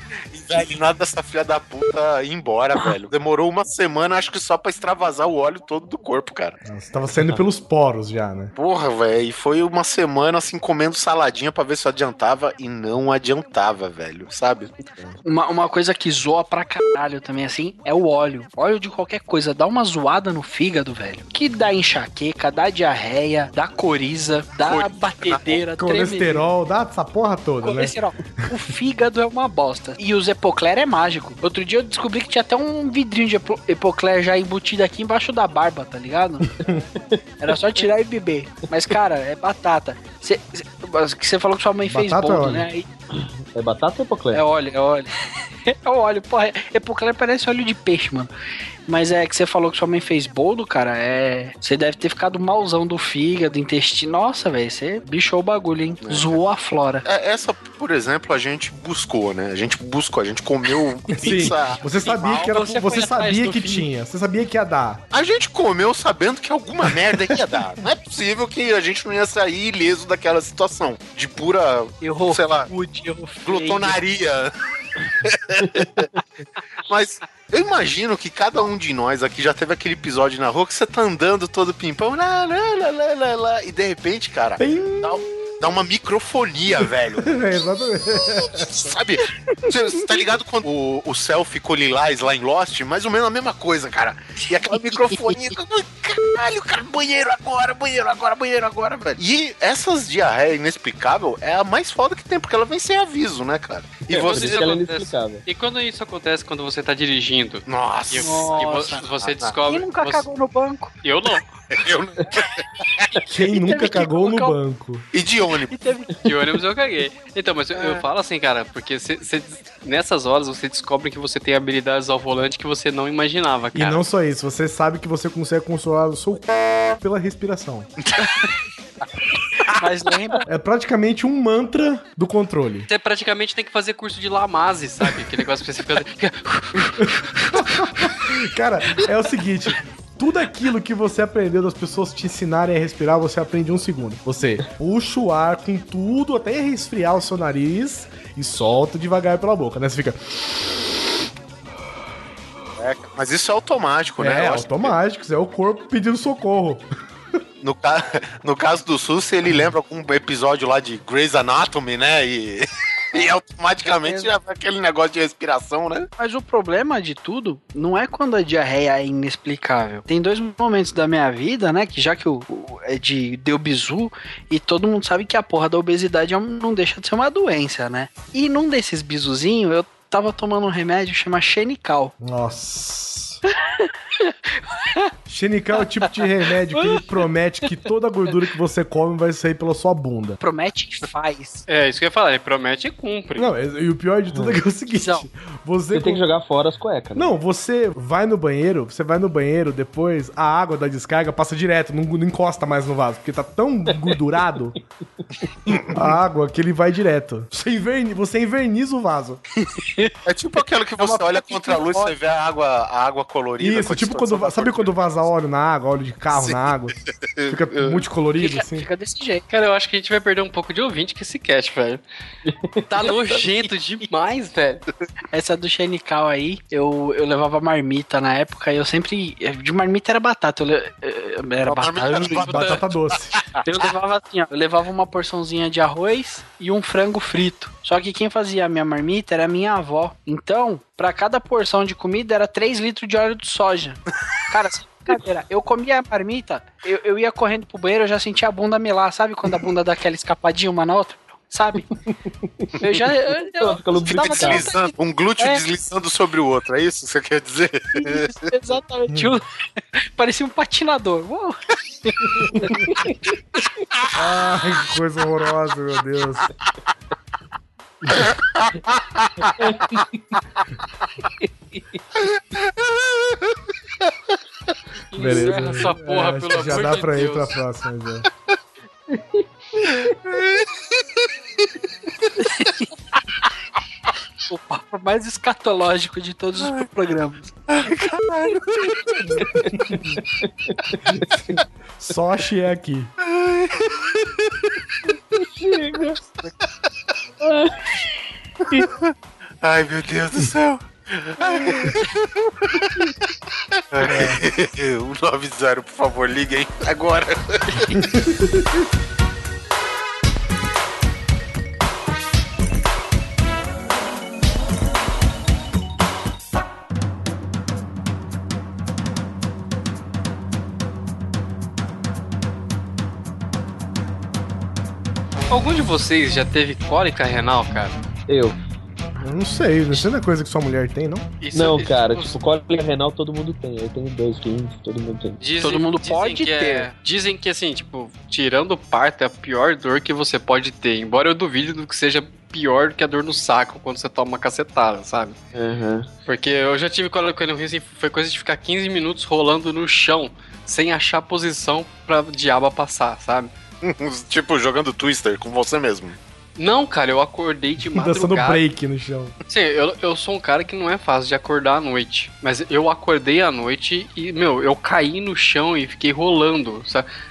Velho, nada dessa filha da puta ir embora, velho. Demorou uma semana, acho que só pra extravasar o óleo todo do corpo, cara. Você tava saindo pelos poros já, né? Porra, velho, e foi uma semana assim comendo saladinha pra ver se adiantava e não adiantava, velho, sabe? Uma, uma coisa que zoa pra caralho também, assim, é o óleo. Óleo de qualquer coisa dá uma zoada no fígado, velho. Que dá enxaqueca, dá diarreia, dá coriza, dá Coriza, batedeira. Colesterol, dá essa porra toda, né? Colesterol. O fígado é uma bosta. E os Epocler é mágico. Outro dia eu descobri que tinha até um vidrinho de Epo- Epocler já embutido aqui embaixo da barba, tá ligado? Era só tirar e beber. Mas, cara, é batata. Você falou que sua mãe fez Batata boldo, óleo? né? Aí- É batata ou epoclé? é óleo, é óleo. É óleo, porra. Epocler parece óleo de peixe, mano. Mas é que você falou que sua mãe fez boldo, cara. É. Você deve ter ficado malzão do fígado, intestino. Nossa, velho. Você bichou o bagulho, hein? Zoou a flora. É, Essa, por exemplo, a gente buscou, né? A gente buscou, a gente comeu Sim, pizza. você sabia que era, você você, sabia que fim. tinha, você sabia que ia dar. A gente comeu sabendo que alguma merda ia dar. Não é possível que a gente não ia sair ileso daquela situação. De pura, Errou. sei lá, feio. Glutonaria. Mas eu imagino que cada um de nós aqui já teve aquele episódio na rua que você tá andando todo pimpão, lá, lá, lá, lá, lá, lá, e de repente, cara, dá, dá uma microfonia, velho. É, exatamente. Sabe? Você você tá ligado quando o, o céu ficou lilás lá em Lost? Mais ou menos a mesma coisa, cara. E aquela microfonia. Caralho, cara, banheiro agora, banheiro agora, banheiro agora, velho. E essas diarreia inexplicável é a mais foda que tem, porque ela vem sem aviso, né, cara? E É, você. isso que ela é. E quando isso acontece quando você tá dirigindo? Nossa. E, e Nossa. vo- você Ah, descobre. Quem nunca você- cagou no banco? Eu não. Eu não- Quem E nunca cagou no banco? E de ônibus. E teve De ônibus eu caguei. Então, mas eu, É. eu falo assim, cara, porque cê- cê- nessas horas você descobre que você tem habilidades ao volante que você não imaginava, E cara. não só isso, você sabe que você consegue consolar o seu c... pela respiração. Mas lembra, É praticamente um mantra do controle. Você praticamente tem que fazer curso de Lamaze, sabe? Aquele negócio que você fica. Cara, é o seguinte. Tudo aquilo que você aprendeu das pessoas te ensinarem a respirar, você aprende em um segundo. Você puxa o ar com tudo até resfriar o seu nariz e solta devagar pela boca, né? Você fica. É, mas isso é automático, né? É, que automático, isso é o corpo pedindo socorro. No, ca... no caso do SUS, ele lembra algum episódio lá de Grey's Anatomy, né? E, e automaticamente já vai aquele negócio de respiração, né? mas o problema de tudo não é quando a diarreia é inexplicável. Tem dois momentos da minha vida, né? Que já que o, o- é de deu bizu e todo mundo sabe que a porra da obesidade é não deixa de ser uma doença, né? E num desses bizuzinhos eu tava tomando um remédio que chama Xenical. Nossa. Xenical é o tipo de remédio que ele promete que toda a gordura que você come vai sair pela sua bunda. Promete e faz. É, isso que eu ia falar, ele promete e cumpre. Não, e o pior de tudo é que é o seguinte: Não. você. Você tem que jogar fora as cuecas. né? Não, você vai no banheiro, você vai no banheiro, depois a água da descarga passa direto, não, não encosta mais no vaso, porque tá tão gordurado a água que ele vai direto. Você, inverni, você inverniza o vaso. É tipo aquilo que você uma olha contra a luz, que você vê a água, a água colorida. Isso, tipo quando. Sabe quando vaza óleo na água, óleo de carro Sim. na água? Fica multicolorido, Fica, assim. fica desse jeito. Cara, eu acho que a gente vai perder um pouco de ouvinte com esse cast, velho. Tá nojento demais, velho. Essa do Xenical aí, eu, eu levava marmita na época e eu sempre. De marmita era batata. Eu, le- eh, era A batata. batata. Batata doce. Eu levava assim, ó. Eu levava uma porçãozinha de arroz e um frango frito. Só que quem fazia a minha marmita era a minha avó. Então, pra cada porção de comida era 3 litros de óleo de soja. Cara, brincadeira. Eu comia a marmita, eu, eu ia correndo pro banheiro, eu já sentia a bunda melar. Sabe quando a bunda dá aquela escapadinha uma na outra? Sabe? Eu já. Eu, eu, Deslizando, um glúteo É. deslizando sobre o outro, é isso que você quer dizer? Isso, exatamente. Um- Parecia um patinador. Uou. Ai, que coisa horrorosa, meu Deus. Encerra essa porra, acho pelo já amor dá de pra ir Deus. pra próxima, já. O papo mais escatológico de todos os programas. Só achei aqui. Ai, meu Deus do céu. Ai, 190, por favor, liguem agora. Algum de vocês já teve cólica renal, cara? Eu. Eu não sei, isso não é coisa que sua mulher tem, não? Isso Não, é- cara, tipo, cólica renal todo mundo tem. Eu tenho dois rins, todo mundo tem. Dizem, Todo mundo pode é- ter. dizem que, assim, tipo, tirando o parto é a pior dor que você pode ter. Embora eu duvide do que seja pior do que a dor no saco quando você toma uma cacetada, sabe? Aham. Porque eu já tive cólica no rim, assim, foi coisa de ficar 15 minutos rolando no chão, sem achar posição pra diaba passar, sabe? Tipo, jogando Twister com você mesmo. Não, cara, eu acordei de Dançando madrugada. break no chão. Sim, eu, eu sou um cara que não é fácil de acordar à noite. Mas eu acordei à noite e, meu, eu caí no chão e fiquei rolando. Sabe,